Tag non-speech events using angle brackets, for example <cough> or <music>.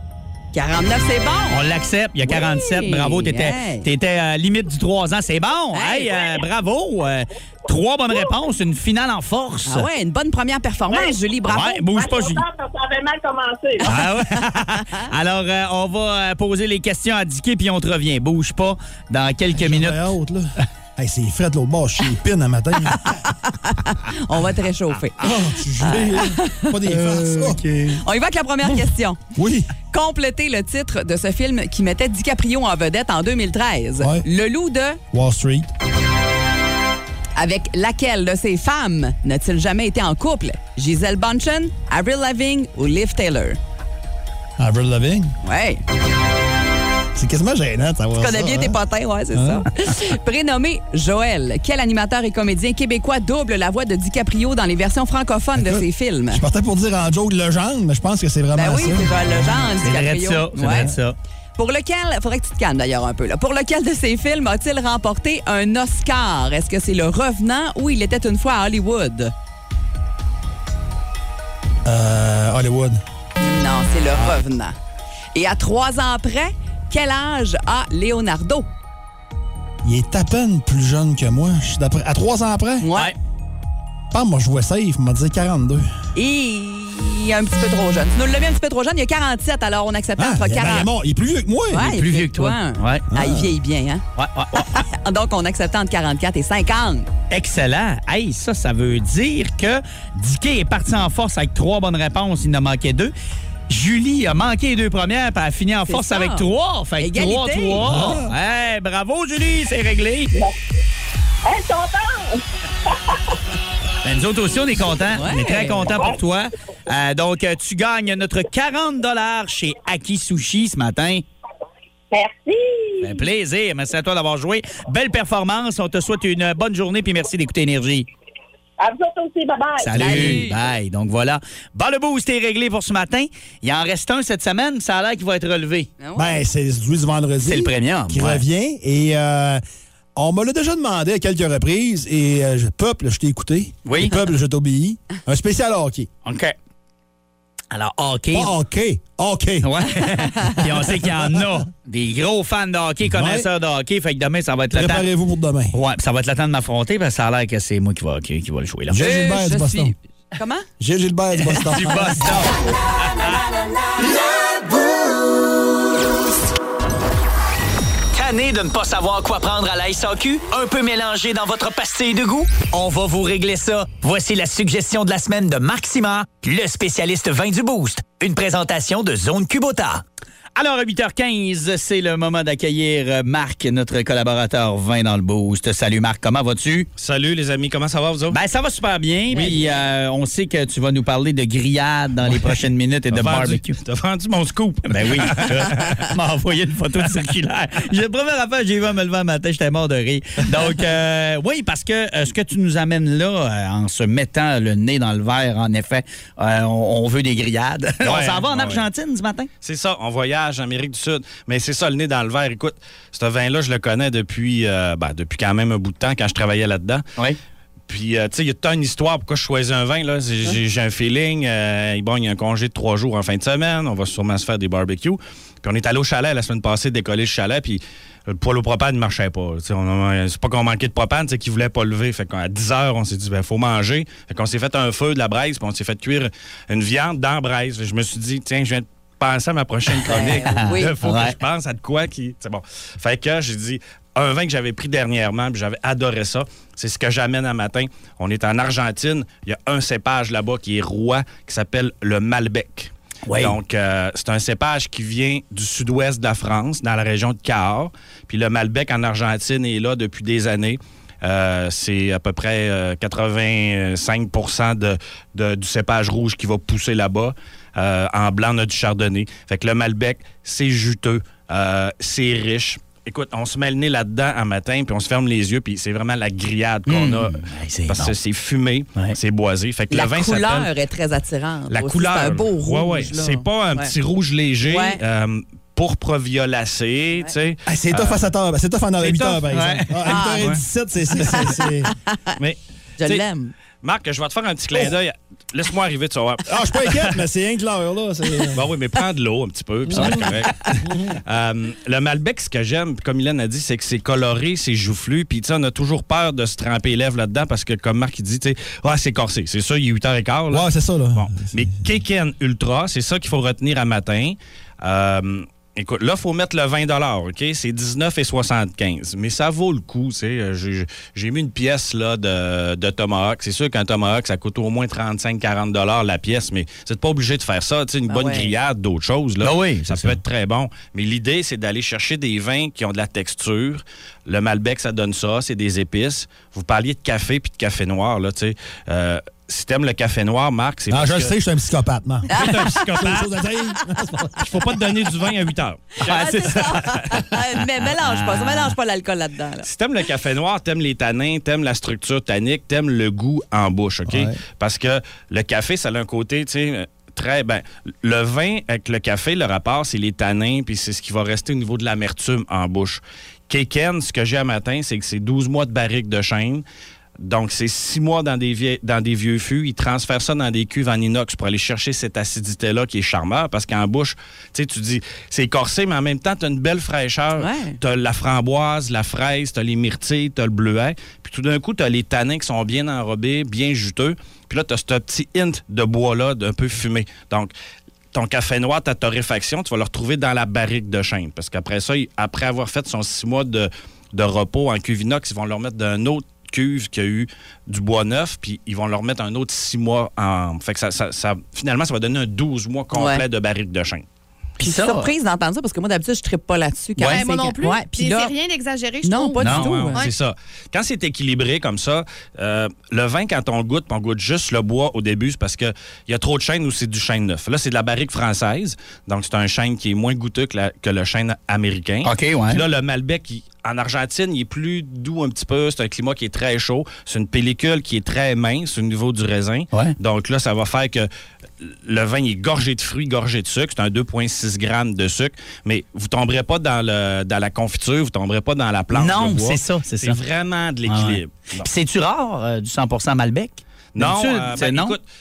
49, c'est bon! On l'accepte. Il y a 47. Oui. Bravo. T'étais Hey. t'étais, euh, limite du 3 ans. C'est bon. Hey, Hey. euh, bravo. Euh, trois bonnes réponses. Une finale en force. Ah ouais, une bonne première performance, Ouais. Julie, Ah, bravo! Ouais, bouge pas, Julie. Ça avait mal commencé. Ah ouais? <laughs> Alors, euh, on va euh, poser les questions à Dicky, puis on te revient. Bouge pas dans quelques minutes. J'aurais hâte, là. Hey, c'est frais de l'autre bord, je suis pine un matin. On va te réchauffer. Oh, tu jouais, là. Pas des farces. oh. On y va avec la première question. Oui. Complétez le titre de ce film qui mettait DiCaprio en vedette en 2013. Ouais. Le loup de Wall Street. avec laquelle de ces femmes n'a-t-il jamais été en couple? Giselle Bunchen, Avril Lavigne ou Liv Taylor? Avril Lavigne. Ouais, C'est quasiment gênant de savoir tu connais ça, bien hein. tes potins, ouais, c'est Hein? <laughs> ça. Prénommé Joël, quel animateur et comédien québécois double la voix de DiCaprio dans les versions francophones de Écoute, ses films? Je partais pour dire en joke le genre, mais je pense que c'est vraiment Ben oui, ça. c'est Joël Legendre, C'est vrai de DiCaprio. ça. C'est vrai Ouais. de ça. Pour lequel, faudrait que tu te calmes d'ailleurs un peu, là. Pour lequel de ces films a-t-il remporté un Oscar? Est-ce que c'est Le Revenant ou Il était une fois à Hollywood? Euh, Hollywood. Non, c'est Le Revenant. Et à trois ans près, quel âge a Leonardo? Il est à peine plus jeune que moi. Je suis d'après- à trois ans après. Ouais. Pas moi, je vois safe, il m'a dit 42. Et il est un petit peu trop jeune. Tu nous l'as mis un petit peu trop jeune. Il y a 47, alors on accepte Ah, entre ben, 40. Raymond, il est plus vieux que moi. Ouais, plus vieux que toi. Ouais. Ah, il vieillit bien, hein? <laughs> Ouais, ouais, ouais. Donc, on accepte entre 44 et 50. Excellent. Hey, ça, ça veut dire que Dicky est parti en force avec trois bonnes réponses. Il en manquait deux. Julie a manqué les deux premières, puis elle a fini en C'est force ça. avec trois. Fait que Égalité. Ah. trois, trois. Hey, bravo, Julie, c'est réglé. Hey, content! <laughs> Ben, nous autres aussi, on est contents. Ouais. On est très contents pour toi. Euh, donc, euh, tu gagnes notre 40 chez Aki Sushi ce matin. Merci! Un plaisir. Merci à toi d'avoir joué. Belle performance. On te souhaite une bonne journée puis merci d'écouter Énergie. À vous autres aussi, bye-bye. Salut. Bye. Donc voilà. Bon, le boost est réglé pour ce matin. Il en reste un cette semaine. Ça a l'air qu'il va être relevé. Ben, c'est lui du vendredi. Ah C'est le premium, Qui ouais. revient. Et euh, on me l'a déjà demandé à quelques reprises. Et euh, je- peuple, je t'ai écouté. Oui. Et Peuple, je t'obéis. Un spécial hockey. OK. Alors, hockey. Pas hockey. Hockey. Ouais. Puis on sait qu'il y en a. Des gros fans de hockey, connaisseurs de hockey. Fait que demain, ça va être le temps. Préparez-vous pour demain. Ouais, puis ça va être le temps de m'affronter parce que ça a l'air que c'est moi qui va, qui, qui va le jouer. Là. Gilles Eh, Gilbert du Boston. Comment? Gilles Gilbert du Boston. <laughs> Du Boston. Tanné de ne pas savoir quoi prendre à la SAQ? Un peu mélangé dans votre pastille de goût? On va vous régler ça. Voici la suggestion de la semaine de Marc Simard, le spécialiste vin du Boost. Une présentation de Zone Cubota. Alors, à 8h15, c'est le moment d'accueillir euh, Marc, notre collaborateur vin dans le boost. Salut Marc, comment vas-tu? Salut les amis, comment ça va vous autres? Ben, ça va super bien. Puis, euh, on sait que tu vas nous parler de grillade dans les prochaines minutes et de T'as vendu- barbecue. T'as vendu mon scoop. Ben oui. <laughs> m'a envoyé une photo circulaire. J'ai- La première affaire, j'ai vu en me levant le matin, j'étais mort de rire. Donc, euh, oui, parce que euh, ce que tu nous amènes là, euh, en se mettant le nez dans le verre, en effet, euh, on, on veut des grillades. <laughs> on Ouais, s'en va en ouais, Argentine ce matin? C'est ça, on voyage en Amérique du Sud. Mais c'est ça, le nez dans le verre. Écoute, ce vin-là, je le connais depuis, euh, ben, depuis quand même un bout de temps, quand je travaillais là-dedans. Oui. Puis, euh, tu sais, il y a tant une histoire pourquoi je choisis un vin. là. J'ai- J'ai j'ai un feeling. euh, bon, il y a un congé de trois jours en fin de semaine. On va sûrement se faire des barbecues. Puis, on est allé au chalet la semaine passée, décoller le chalet. Puis, le poêle au propane ne marchait pas. Tu sais, on a- C'est pas qu'on manquait de propane, c'est qu'il voulait pas lever. Fait qu'à 10 heures, on s'est dit, ben, faut manger. Fait qu'on s'est fait un feu de la braise, puis on s'est fait cuire une viande dans la braise. Je me suis dit, tiens, je viens de penser à ma prochaine chronique. oui. Il faut Ouais. que je pense à de quoi qui. C'est bon. Fait que j'ai dit un vin que j'avais pris dernièrement, puis j'avais adoré ça. C'est ce que j'amène un matin. On est en Argentine. Il y a un cépage là-bas qui est roi, qui s'appelle le Malbec. Oui. Donc, euh, c'est un cépage qui vient du sud-ouest de la France, dans la région de Cahors. Puis le Malbec en Argentine est là depuis des années. Euh, c'est à peu près euh, 85 de, de- du cépage rouge qui va pousser là-bas. Euh, en blanc, on a du chardonnay. Fait que le Malbec, c'est juteux, euh, c'est riche. Écoute, on se met le nez là-dedans un matin, puis on se ferme les yeux, puis c'est vraiment la grillade qu'on a. c'est euh, parce bon. que c'est fumé, c'est boisé. Fait que La le vin s'appelle- couleur est très attirante. la aussi. couleur. C'est un beau rouge. Ouais, ouais. là. C'est pas un Ouais. petit rouge léger, Ouais. euh, pourpre violacé, tu sais. Ah, c'est tough Euh, à 7 heures. C'est tough en c'est 8 heures, tough, par exemple. ouais. Ah, à 8 h 17, c'est- c'est- c'est. <laughs> c'est- Mais, Je tu sais, l'aime. Marc, je vais te faire un petit clin d'œil. Laisse-moi arriver, tu vas voir. Ah, je suis pas inquiète, mais c'est rien que l'heure, là. c'est- Ben oui, mais prends de l'eau un petit peu, puis ça va être <laughs> correct. Euh, le Malbec, ce que j'aime, comme Hélène a dit, c'est que c'est coloré, c'est joufflu, puis tu sais, on a toujours peur de se tremper les lèvres là-dedans parce que, comme Marc, il dit, tu sais, ah, c'est corsé. C'est ça, il est 8h15. là. Ouais, c'est ça, là. Bon. Mais Keken Ultra, c'est ça qu'il faut retenir à matin. Euh, écoute, là, il faut mettre le 20 OK? C'est 19,75 Mais ça vaut le coup, tu sais. Euh, J'ai j'ai mis une pièce là, de, de Tomahawk. C'est sûr qu'un Tomahawk, ça coûte au moins 35-40 la pièce, mais c'est pas obligé de faire ça. Tu sais, une Ah bonne ouais. grillade, d'autres choses. Là, Ah oui, ça peut c'est ça. être très bon. Mais l'idée, c'est d'aller chercher des vins qui ont de la texture. Le Malbec, ça donne ça. C'est des épices. Vous parliez de café puis de café noir, là, tu sais. Euh, si t'aimes le café noir, Marc, c'est Ah, parce je le que- sais, je suis un psychopathe, man. T'es un psychopathe. Chose à dire. Il faut pas te donner du vin à 8 <laughs> heures. Ah, c'est ça. <laughs> Mais mélange pas. ça, Mélange pas l'alcool là-dedans. là. Si t'aimes le café noir, t'aimes les tanins, t'aimes la structure tannique, t'aimes le goût en bouche, OK? Ouais. Parce que le café, ça a un côté, tu sais, euh, très... Ben, le vin avec le café, le rapport, c'est les tanins, puis c'est ce qui va rester au niveau de l'amertume en bouche. Keken, ce que j'ai à matin, c'est que c'est 12 mois de barrique de chêne. Donc, c'est six mois dans des, vieilles- dans des vieux fûts. Ils transfèrent ça dans des cuves en inox pour aller chercher cette acidité-là qui est charmeur. Parce qu'en bouche, tu sais, tu dis, c'est corsé, mais en même temps, tu as une belle fraîcheur. Ouais. T'as la framboise, la fraise, t'as les myrtilles, t'as le bleuet. Puis tout d'un coup, t'as les tanins qui sont bien enrobés, bien juteux. Puis là, t'as ce petit hint de bois-là, d'un peu fumé. Donc, ton café noir, ta torréfaction, tu vas le retrouver dans la barrique de chêne. Parce qu'après ça, il- après avoir fait son six mois de, de repos en cuve inox, ils vont le remettre d'un autre cuve qui a eu du bois neuf, puis ils vont leur mettre un autre six mois en... Fait que ça, ça- ça- finalement, ça va donner un 12 mois complet Ouais. de barrique de chêne. Puis Puis je suis ça. surprise d'entendre ça parce que moi, d'habitude, je ne trippe pas là-dessus. quand Ouais. c'est- moi non plus. Ouais, puis Puis là, c'est rien d'exagéré, je Non, trouve. pas du non, tout. ouais, ouais, Ouais. C'est ça. Quand c'est équilibré comme ça, euh, le vin, quand on le goûte, puis on goûte juste le bois au début, c'est parce qu'il y a trop de chênes ou c'est du chêne neuf. Là, c'est de la barrique française. Donc, c'est un chêne qui est moins goûteux que, la- que le chêne américain. OK, ouais. Puis là, le Malbec, il- en Argentine, il est plus doux un petit peu. C'est un climat qui est très chaud. C'est une pellicule qui est très mince au niveau du raisin. Donc là, ça va faire que le vin il est gorgé de fruits, gorgé de sucre. C'est un 2,6 grammes de sucre. Mais vous tomberez pas dans, le, dans la confiture, vous tomberez pas dans la planche Non, de bois. c'est ça, c'est ça. Ah, vraiment de l'équilibre. Puis C'est-tu rare, euh, du 100 Malbec? Non, D'habitude, euh, c'est ben, non? écoute,